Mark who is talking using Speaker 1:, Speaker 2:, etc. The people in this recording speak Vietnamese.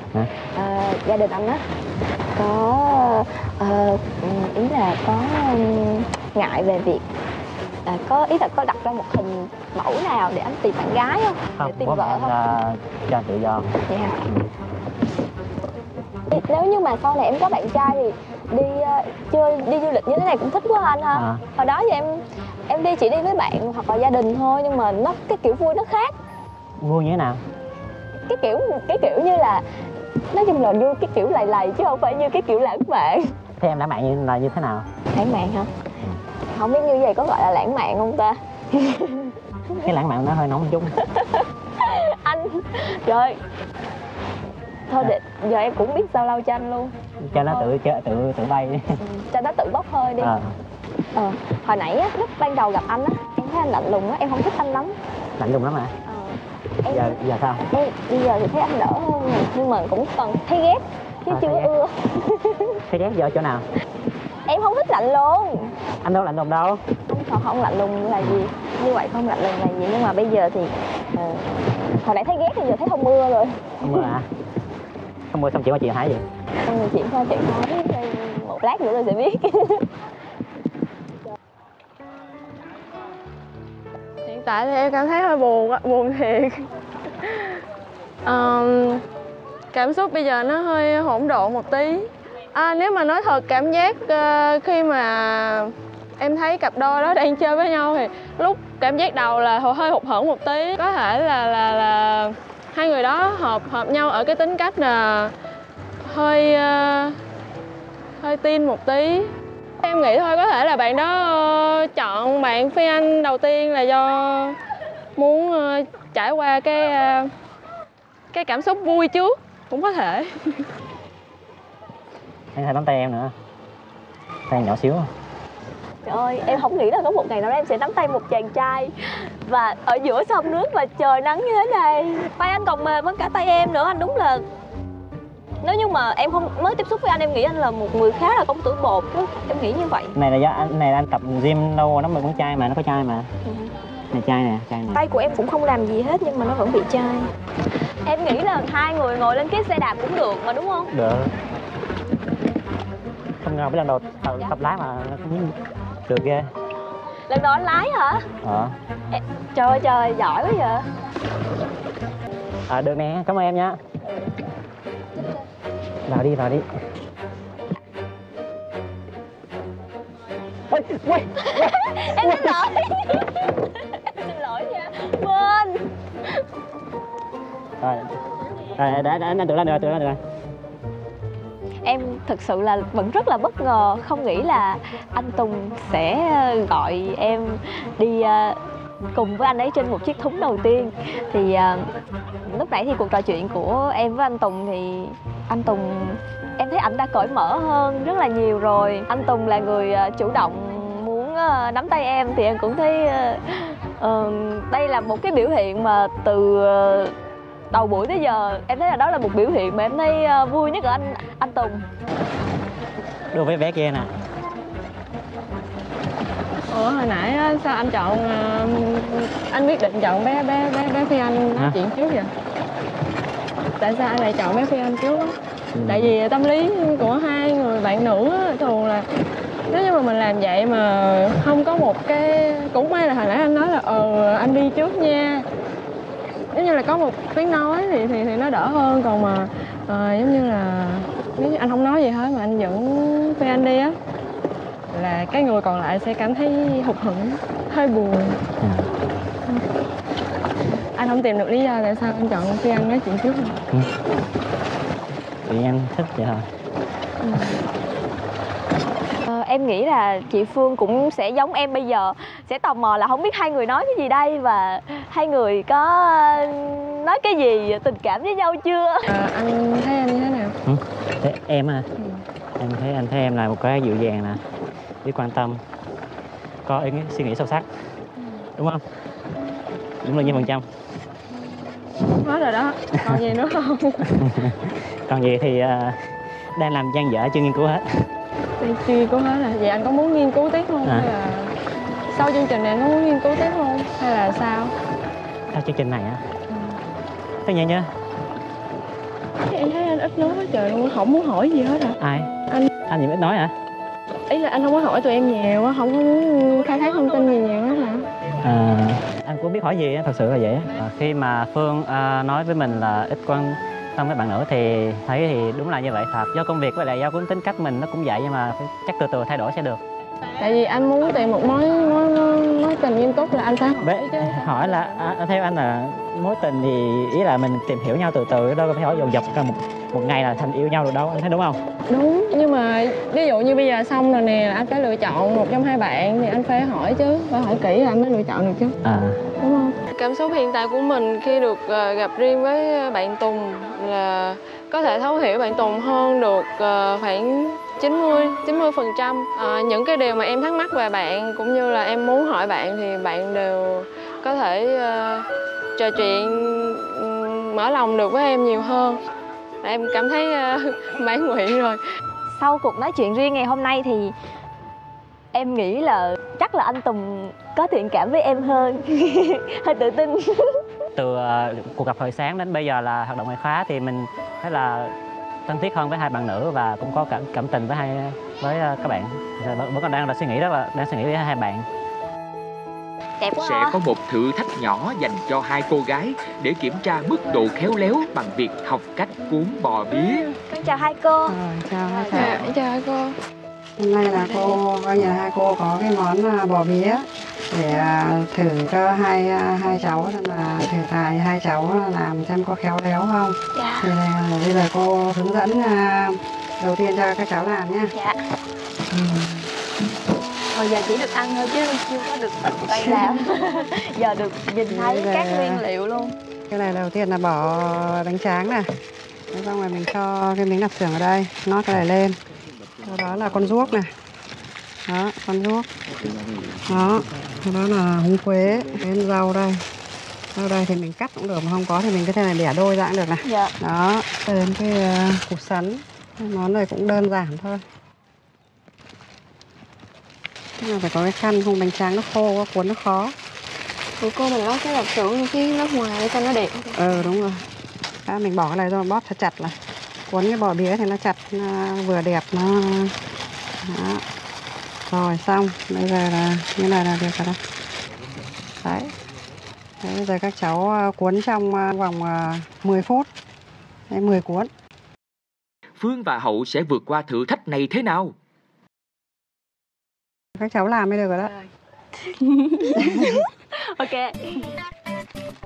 Speaker 1: Hả?
Speaker 2: ờ, gia đình anh á có ờ, ý là có ừm, ngại về việc à, có ý là có đặt ra một hình mẫu nào để anh tìm bạn gái không
Speaker 1: không
Speaker 2: để tìm vợ không
Speaker 1: là cho anh tự do
Speaker 2: Dạ. Nếu như mà sau này em có bạn trai thì đi ờ, chơi đi du lịch như thế này cũng thích quá anh ha.
Speaker 1: À.
Speaker 2: Hồi đó thì em em đi chỉ đi với bạn hoặc là gia đình thôi nhưng mà nó cái kiểu vui nó khác.
Speaker 1: vui như thế nào
Speaker 2: Cái kiểu cái kiểu như là nói chung là vui cái kiểu lầy lầy chứ không phải như cái kiểu lãng mạn.
Speaker 1: thế em đã bạn như là như thế nào
Speaker 2: Lãng mạn hả? Không biết như vậy có gọi là lãng mạn không ta?
Speaker 1: cái lãng mạn nó hơi nóng chút.
Speaker 2: Anh rồi thôi để giờ em cũng biết sao lau cho anh luôn.
Speaker 1: Cho nó tự chơi tự tự bay. Đi
Speaker 2: cho nó tự bốc hơi đi.
Speaker 1: Ờ,
Speaker 2: Ờ, hồi nãy á, lúc ban đầu gặp anh á, em thấy anh lạnh lùng á, em không thích anh lắm.
Speaker 1: lạnh lùng lắm à
Speaker 2: Ờ, em,
Speaker 1: giờ giờ sao?
Speaker 2: Em bây giờ thì thấy anh đỡ hơn nhưng mà cũng còn thấy ghét chứ
Speaker 1: À,
Speaker 2: chưa
Speaker 1: thấy ghét.
Speaker 2: ưa.
Speaker 1: thế ghét giờ chỗ nào
Speaker 2: Em không thích lạnh luôn.
Speaker 1: anh đâu lạnh lùng đâu.
Speaker 2: Còn không lạnh lùng là gì? Như vậy không lạnh lùng là gì? Nhưng mà bây giờ thì uh, hồi nãy thấy ghét thì giờ thấy không mưa rồi.
Speaker 1: Không mưa hả? Không mưa xong chuyển qua chuyện hái gì?
Speaker 2: Xong rồi chuyển qua chuyện hái một lát nữa rồi sẽ biết.
Speaker 3: Hiện tại thì em cảm thấy hơi buồn buồn thiệt. Um, cảm xúc bây giờ nó hơi hỗn độn một tí à, nếu mà nói thật cảm giác uh, khi mà em thấy cặp đôi đó đang chơi với nhau thì lúc cảm giác đầu là hơi hụt hẫng một tí. Có thể là là là hai người đó hợp hợp nhau ở cái tính cách là hơi uh, hơi tin một tí. Em nghĩ thôi có thể là bạn đó uh, chọn bạn phi anh đầu tiên là do muốn uh, trải qua cái uh, cái cảm xúc vui trước. Cũng có thể.
Speaker 1: anh hãy nắm tay em nữa. Tay nhỏ xíu.
Speaker 2: Trời ơi, em không nghĩ là có một ngày nào đó em sẽ nắm tay một chàng trai Và ở giữa sông nước và trời nắng như thế này. Tay anh còn mềm hơn cả tay em nữa, anh đúng là nếu như mà em không mới tiếp xúc với anh em nghĩ anh là một người khá là công tử bột đó. em nghĩ như vậy.
Speaker 1: Này là do anh này là anh tập gym lâu nó mới con trai mà nó có trai mà. Ừ. này trai nè trai nè.
Speaker 2: Tay của em cũng không làm gì hết nhưng mà nó vẫn bị chai. Em nghĩ là hai người ngồi lên cái xe đạp cũng được mà đúng không?
Speaker 1: Được không ngờ mấy lần đầu tập, tập lái mà cũng được ghê.
Speaker 2: Lần đầu anh lái hả?
Speaker 1: Ờ.
Speaker 2: Trời ơi trời giỏi quá vậy.
Speaker 1: À được nè cảm ơn em nha vào đi vào đi.
Speaker 2: Ôi, quay, em xin lỗi. Em xin lỗi nha. Quên.
Speaker 1: Rồi. Rồi đã đã anh tự lên được tự lên được
Speaker 2: em thực sự là vẫn rất là bất ngờ không nghĩ là anh Tùng sẽ ờ, gọi em đi ờ, cùng với anh ấy trên một chiếc thúng đầu tiên. Thì ờ, lúc nãy thì cuộc trò chuyện của em với anh Tùng thì anh Tùng em thấy ảnh đã cởi mở hơn rất là nhiều rồi. Anh Tùng là người chủ động muốn nắm tay em thì em cũng thấy uh, đây là một cái biểu hiện mà từ uh, đầu buổi tới giờ em thấy là đó là một biểu hiện mà em thấy uh, vui nhất ở anh anh Tùng
Speaker 1: đưa với bé kia nè
Speaker 3: Ủa hồi nãy á, sao anh chọn uh, anh quyết định chọn bé bé bé bé Phi Anh nói chuyện trước vậy? Tại sao anh lại chọn bé Phi Anh trước á? Ừ. Tại vì tâm lý của hai người bạn nữ á, thường là nếu như mà mình làm vậy mà không có một cái cũng may là hồi nãy anh nói là ờ anh đi trước nha giống như là có một tiếng nói thì thì thì nó đỡ hơn còn mà uh, giống như là nếu như anh không nói gì hết mà anh dẫn phi anh đi á là cái người còn lại sẽ cảm thấy hụt hẫng hơi buồn ừ. anh không tìm được lý do tại sao anh chọn phi anh nói chuyện trước ừ.
Speaker 1: vì em thích vậy thôi ừ.
Speaker 2: Ờ, em nghĩ là chị Phương cũng sẽ giống em bây giờ sẽ tò mò là không biết hai người nói cái gì đây và hai người có nói cái gì tình cảm với nhau chưa?
Speaker 3: À, anh thấy em như thế nào?
Speaker 1: Ừ. Thế em à? Ừ. em thấy anh thấy em là một cái dịu dàng nè biết quan tâm có ý nghĩ, suy nghĩ sâu sắc đúng không? Đúng là như phần trăm.
Speaker 3: Hết rồi đó còn gì nữa không?
Speaker 1: Còn gì thì uh, đang làm gian dở chưa nghiên cứu hết
Speaker 3: chưa nghiên cứu hết là vậy anh có muốn nghiên cứu tiếp không? À. hay là sau chương trình này nó muốn nghiên cứu tiếp không? Hay là sao?
Speaker 1: Sau chương trình này á? Ừ. tất nhiên nhá.
Speaker 3: Em thấy anh ít nói hết trời luôn không muốn hỏi gì hết hả
Speaker 1: ai?
Speaker 3: Anh
Speaker 1: anh gì ít nói hả?
Speaker 3: Ý là anh không có hỏi tụi em nhiều á không có muốn khai thác thông tin gì nhiều hết hả?
Speaker 1: À, anh cũng biết hỏi gì thật sự là vậy à, khi mà phương à, nói với mình là ít quan tâm các bạn nữ thì thấy thì đúng là như vậy, thật. Do công việc với lại do cũng tính cách mình nó cũng vậy, nhưng mà chắc từ từ thay đổi sẽ được
Speaker 3: tại vì anh muốn tìm một mối mối mối tình nghiêm túc là anh phải hỏi Bé, chứ.
Speaker 1: hỏi là à, theo anh là mối tình thì ý là mình tìm hiểu nhau từ từ đâu có phải hỏi dồn dập cả một một ngày là thành yêu nhau được đâu anh thấy đúng không?
Speaker 3: Đúng nhưng mà ví dụ như bây giờ xong rồi nè anh phải lựa chọn một trong hai bạn thì anh phải hỏi chứ phải hỏi kỹ là anh mới lựa chọn được chứ.
Speaker 1: À.
Speaker 3: Đúng không? Cảm xúc hiện tại của mình khi được uh, gặp riêng với bạn Tùng là có thể thấu hiểu bạn Tùng hơn được uh, khoảng 90 90 phần trăm. À, những cái điều mà em thắc mắc về bạn cũng như là em muốn hỏi bạn thì bạn đều có thể uh, trò chuyện um, mở lòng được với em nhiều hơn. Em cảm thấy uh, mãn nguyện rồi.
Speaker 2: Sau cuộc nói chuyện riêng ngày hôm nay thì em nghĩ là chắc là anh Tùng có thiện cảm với em hơn hơi tự tin.
Speaker 1: Từ uh, cuộc gặp hồi sáng đến bây giờ là hoạt động ngoại khóa thì mình thấy là thân thiết hơn với hai bạn nữ và cũng có cảm cảm tình với hai với uh, các bạn. Vẫn còn đang là suy nghĩ đó là đang suy nghĩ với hai bạn.
Speaker 2: Đẹp quá
Speaker 4: Sẽ có một thử thách nhỏ dành cho hai cô gái để kiểm tra mức độ khéo léo bằng việc học cách cuốn bò bía.
Speaker 2: con chào hai cô.
Speaker 5: Chào hai
Speaker 3: Dạ, chào cô.
Speaker 5: Hôm nay là cô như là hai cô có cái món à, bò bía để à, thử cho hai à, hai cháu xem là thử tài hai cháu làm xem có khéo léo không.
Speaker 2: dạ
Speaker 5: Thì là bây giờ cô hướng dẫn à, đầu tiên cho các cháu làm nhé.
Speaker 2: dạ hồi giờ chỉ được ăn thôi chứ chưa có được tự tay làm giờ được nhìn thấy
Speaker 5: giờ-
Speaker 2: các nguyên liệu luôn
Speaker 5: Cái này đầu tiên là bỏ bánh tráng này. Xong rồi mình cho cái miếng lạp xưởng ở đây, nót cái này lên. Sau đó là con ruốc này. Đó, con ruốc. Đó, đó là húng quế, cái rau đây. Rau đây thì mình cắt cũng được, mà không có thì mình có thể là bẻ đôi ra cũng được này.
Speaker 2: dạ
Speaker 5: Đó, cho đến cái uh, củ sắn. Cái món này cũng đơn giản thôi. Tức là phải có cái khăn không bánh tráng nó khô quá, cuốn nó khó.
Speaker 3: của cô mình lót cái lạp xưởng phía lớp ngoài để cho nó đẹp
Speaker 5: Ừ đúng rồi. Đó, mình bỏ cái này rồi bóp thật chặt này. Cuốn cái bò bía thì nó chặt nó vừa đẹp nó đó. Rồi xong, bây giờ là như này là được rồi đó. Đấy. Đấy, bây giờ các cháu ờ, cuốn trong ờ, vòng ờ, 10 phút. Đấy, 10 cuốn.
Speaker 4: Phương và Hậu sẽ vượt qua thử thách này thế nào?
Speaker 5: Các cháu làm mới được rồi đó.
Speaker 2: ok